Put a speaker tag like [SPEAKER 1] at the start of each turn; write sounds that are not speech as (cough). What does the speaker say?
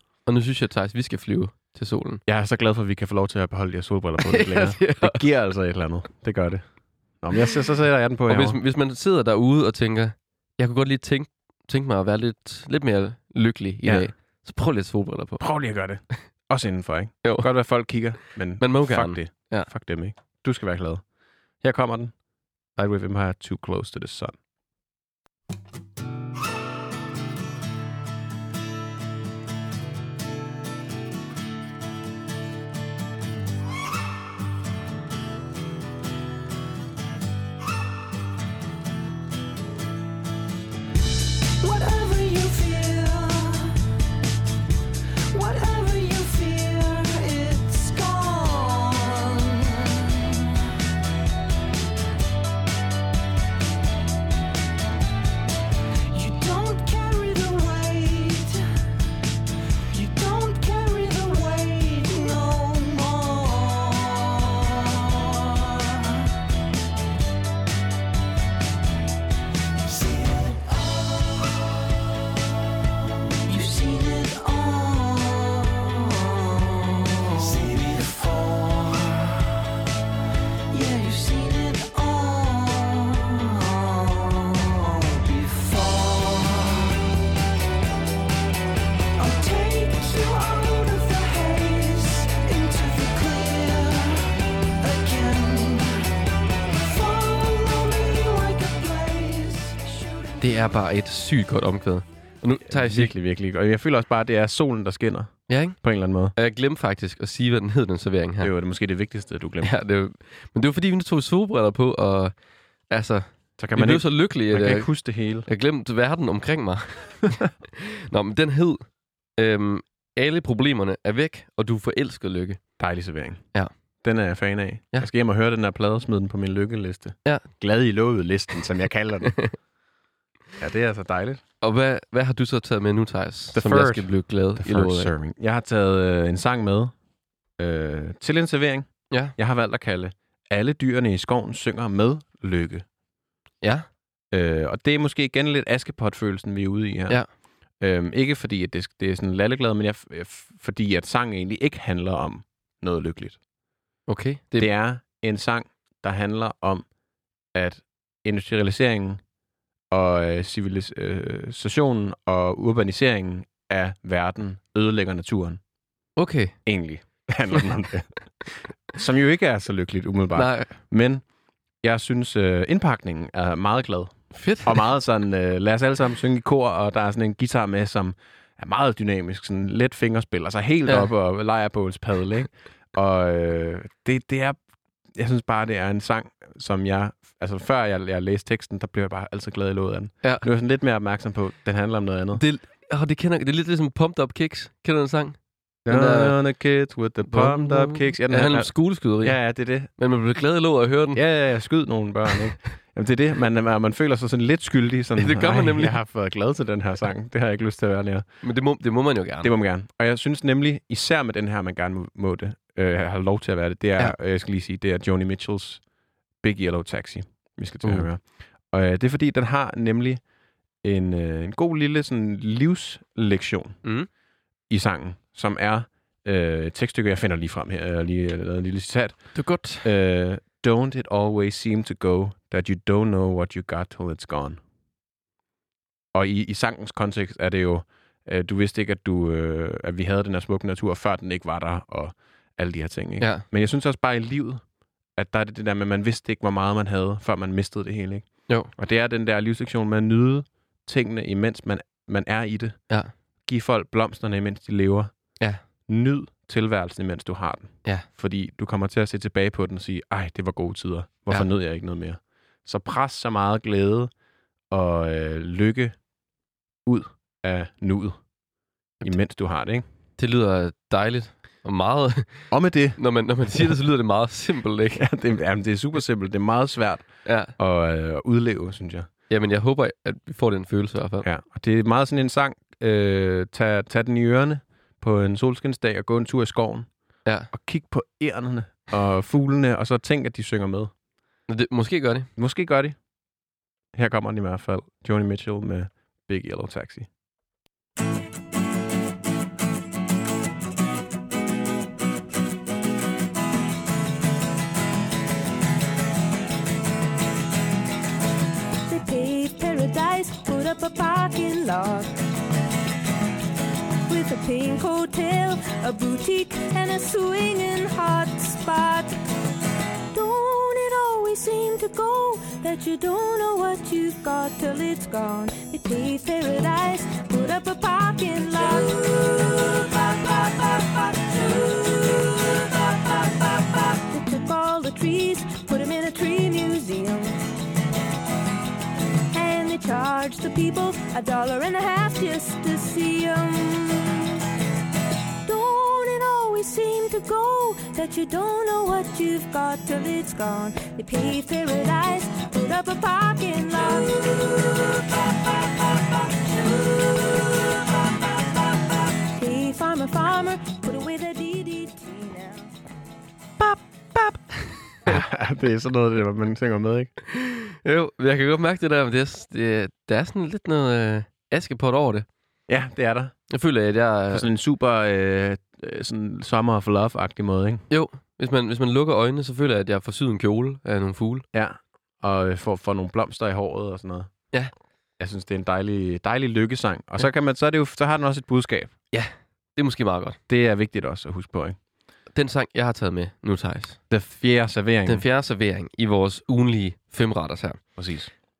[SPEAKER 1] Og nu synes jeg, at vi skal flyve til solen.
[SPEAKER 2] Jeg er så glad for, at vi kan få lov til at beholde de her solbriller på
[SPEAKER 1] (laughs)
[SPEAKER 2] lidt længere.
[SPEAKER 1] det er-
[SPEAKER 2] Det giver altså et eller andet. Det gør det. Nå, men jeg, så, så sætter jeg den på
[SPEAKER 1] og hvis,
[SPEAKER 2] herovre.
[SPEAKER 1] hvis man sidder derude og tænker, jeg kunne godt lige tænke, tænke mig at være lidt, lidt mere lykkelig i
[SPEAKER 2] Ja.
[SPEAKER 1] dag, så prøv lidt solbriller på.
[SPEAKER 2] Prøv lige at
[SPEAKER 1] (laughs)
[SPEAKER 2] gøre det. Også indenfor, ikke?
[SPEAKER 1] Jo.
[SPEAKER 2] Godt være, at folk kigger, men,
[SPEAKER 1] Man må
[SPEAKER 2] fuck
[SPEAKER 1] gerne.
[SPEAKER 2] det.
[SPEAKER 1] Ja.
[SPEAKER 2] Fuck dem, ikke? Du skal være glad. Her kommer den. Lightwave Empire, Too Close to the Sun.
[SPEAKER 3] Whatever you feel, whatever you fear, it's gone.
[SPEAKER 1] Det er bare et sygt godt omkvæd. Og nu tager jeg cirka...
[SPEAKER 2] Virkelig, virkelig. Og jeg føler også bare, at det er solen, der skinner
[SPEAKER 1] Ja, ikke?
[SPEAKER 2] på en eller anden måde.
[SPEAKER 1] Og jeg glemte faktisk at sige, hvad den hed, den servering her.
[SPEAKER 2] Det var det måske det vigtigste, du glemte.
[SPEAKER 1] (laughs) Ja, det var... Men det var fordi, vi nu tog solbriller på, og altså,
[SPEAKER 2] Så
[SPEAKER 1] kan
[SPEAKER 2] kan
[SPEAKER 1] vi
[SPEAKER 2] man,
[SPEAKER 1] blev
[SPEAKER 2] ikke,
[SPEAKER 1] så lykkelige,
[SPEAKER 2] man
[SPEAKER 1] at
[SPEAKER 2] kan
[SPEAKER 1] jeg,
[SPEAKER 2] ikke huske det hele.
[SPEAKER 1] jeg glemte verden omkring
[SPEAKER 2] (laughs)
[SPEAKER 1] mig. Nå, men den hed, øhm, alle problemerne er væk, og du er forelsket lykke. (laughs)
[SPEAKER 2] Dejlig servering.
[SPEAKER 1] Ja.
[SPEAKER 2] Den er jeg fan af.
[SPEAKER 1] Ja.
[SPEAKER 2] Ja. Jeg skal hjem og høre den her plade og smide den på min lykkeliste.
[SPEAKER 1] Ja.
[SPEAKER 2] Glad i låget-listen, som jeg kalder den. ja, det er altså dejligt.
[SPEAKER 1] Og hvad, hvad har du så taget med nu, Thijs,
[SPEAKER 2] The
[SPEAKER 1] som jeg
[SPEAKER 2] Third.
[SPEAKER 1] skal blive glad
[SPEAKER 2] The
[SPEAKER 1] i løbet
[SPEAKER 2] first
[SPEAKER 1] af?
[SPEAKER 2] serving. Jeg har taget øh, en sang med øh, til en servering.
[SPEAKER 1] Ja.
[SPEAKER 2] Jeg har valgt at kalde Alle dyrene i skoven synger med lykke.
[SPEAKER 1] Ja.
[SPEAKER 2] Øh, og det er måske igen lidt askepot-følelsen, vi er ude i her.
[SPEAKER 1] Ja.
[SPEAKER 2] Øhm, ikke fordi, at det, det er sådan lalleglad, men jeg, jeg- fordi at sangen egentlig ikke handler om noget lykkeligt.
[SPEAKER 1] Okay, det,
[SPEAKER 2] Det,
[SPEAKER 1] det
[SPEAKER 2] det er en sang, der handler om, at industrialiseringen og øh, civilisationen øh, og urbaniseringen af verden ødelægger naturen.
[SPEAKER 1] okay.
[SPEAKER 2] Egentlig (laughs) handler den om det. Som jo ikke er så lykkeligt umiddelbart. Nej.
[SPEAKER 1] Nej,
[SPEAKER 2] Men jeg synes, øh, indpakningen er meget glad.
[SPEAKER 1] fedt.
[SPEAKER 2] Og meget sådan, øh, lad os alle sammen synge i kor, og der er sådan en guitar med, som er meget dynamisk, sådan let fingerspil, altså helt
[SPEAKER 1] Ja.
[SPEAKER 2] ja. op og lejrbålspadel, ikke? Og øh, det, det er, jeg synes bare, det er en sang, som jeg, altså før jeg, jeg læste teksten, der blev jeg bare altid glad i låget af den.
[SPEAKER 1] Ja.
[SPEAKER 2] Nu er jeg sådan lidt mere opmærksom på, at den handler om noget andet.
[SPEAKER 1] Det, oh, det, kender, det er lidt ligesom Pumped Up Kicks. Kender du den sang?
[SPEAKER 2] Den
[SPEAKER 1] den
[SPEAKER 2] der,
[SPEAKER 1] der-
[SPEAKER 2] the kids with the pumped up kicks. Ja, den
[SPEAKER 1] det handler
[SPEAKER 2] handler
[SPEAKER 1] om skoleskyderi.
[SPEAKER 2] Ja, ja, det er det.
[SPEAKER 1] Men man bliver glad i låget at høre den. (laughs)
[SPEAKER 2] Ja, ja, ja, skyd nogle børn, ikke? Jamen, det er det. Man, man, man føler sig sådan lidt skyldig. Sådan,
[SPEAKER 1] (laughs) Det gør man
[SPEAKER 2] "Ej,
[SPEAKER 1] nemlig."
[SPEAKER 2] Jeg har været glad til den her sang. Det har jeg ikke lyst til at være lærer.
[SPEAKER 1] Men det må, det må man jo gerne.
[SPEAKER 2] Det må man gerne. Og jeg synes nemlig, især med den her, man gerne må, må det, øh, har lov til at være det, det er,
[SPEAKER 1] Ja.
[SPEAKER 2] ja. øh, jeg skal lige sige, det er Joni Mitchells Big Yellow Taxi, vi skal til
[SPEAKER 1] Uh.
[SPEAKER 2] at høre. Og øh, det er fordi, den har nemlig en, øh, en god lille sådan, livslektion
[SPEAKER 1] Mm.
[SPEAKER 2] i sangen, som er øh, et tekststykke, jeg finder lige frem her, jeg har lige øh, lavet en lille citat.
[SPEAKER 1] Det er godt.
[SPEAKER 2] Øh, don't it always seem to go that you don't know what you got till it's gone. Og i, i sangens kontekst er det jo, øh, du vidste ikke, at, du, øh, at vi havde den her smukke natur, før den ikke var der, og alle de her ting. Ikke?
[SPEAKER 1] Ja.
[SPEAKER 2] Men jeg synes også bare i livet, at der er det det der med, at man vidste ikke, hvor meget man havde, før man mistede det hele. Ikke?
[SPEAKER 1] Jo.
[SPEAKER 2] Og det er den der livssektion med at nyde tingene, imens man, man er i det.
[SPEAKER 1] Ja.
[SPEAKER 2] Giv folk blomsterne, imens de lever.
[SPEAKER 1] Ja.
[SPEAKER 2] Nyd tilværelsen, imens du har den.
[SPEAKER 1] Ja.
[SPEAKER 2] Fordi du kommer til at se tilbage på den og sige, ej, det var gode tider. Hvorfor
[SPEAKER 1] Ja.
[SPEAKER 2] nød jeg ikke noget mere? Så pres så meget glæde og øh, lykke ud af nuet, imens du har det. Ikke?
[SPEAKER 1] Det lyder dejligt. Og meget...
[SPEAKER 2] Og med det, (laughs)
[SPEAKER 1] (laughs) Når man, når man siger det, så lyder det meget simpelt, ikke?
[SPEAKER 2] ja, det, jamen, det er super simpelt. Det er meget svært
[SPEAKER 1] Ja.
[SPEAKER 2] at, øh, at udleve, synes jeg.
[SPEAKER 1] Jamen, jeg håber, at vi får den følelse i hvert fald.
[SPEAKER 2] Ja, og det er meget sådan en sang. Øh, tag, tag den i ørerne på en solskinsdag og gå en tur i skoven.
[SPEAKER 1] Ja.
[SPEAKER 2] Og kig på ærnerne og fuglene, og så tænk, at de synger med.
[SPEAKER 1] Nå, Det, måske gør det.
[SPEAKER 2] Måske gør de. Her kommer den i hvert fald. Joni Mitchell med Big Yellow (laughs) Taxi.
[SPEAKER 3] They paved paradise, put up a parking lot. With a pink hotel, a boutique, and a swinging hot spot. Don't it always seem to go that you don't know what you've got till it's gone? They paved paradise, put up a parking lot. They took all the trees, put them in a tree museum. And they charge the people a dollar and a half just to see 'em. Don't it always seem to go that you don't know what you've got till it's gone? They paved paradise, put up a parking lot. Hey, farmer, farmer, put away the DDT now.
[SPEAKER 2] det er sådan noget, det, man synger med, ikke?
[SPEAKER 1] Jo, jeg kan godt mærke det der, men det er, det, der er sådan lidt noget øh, askepot over det.
[SPEAKER 2] Ja, det er der.
[SPEAKER 1] Jeg føler, at
[SPEAKER 2] På
[SPEAKER 1] jeg... Øh,
[SPEAKER 2] sådan en super øh, øh, sådan summer of love-agtig måde, ikke?
[SPEAKER 1] jo, hvis man, hvis man lukker øjnene, så føler jeg, at jeg får syet en kjole af nogle fugle.
[SPEAKER 2] Ja. Og øh, får, får nogle blomster i håret og sådan noget.
[SPEAKER 1] Ja.
[SPEAKER 2] Jeg synes, det er en dejlig, dejlig lykkesang. Og så, kan man, så, er det jo, så har den også et budskab.
[SPEAKER 1] Det er måske meget godt.
[SPEAKER 2] Det er vigtigt også at huske på, ikke?
[SPEAKER 1] Den sang, jeg har taget med nu, Thijs.
[SPEAKER 2] Den fjerde servering.
[SPEAKER 1] Den fjerde servering i vores ugenlige femretters her.
[SPEAKER 2] Præcis.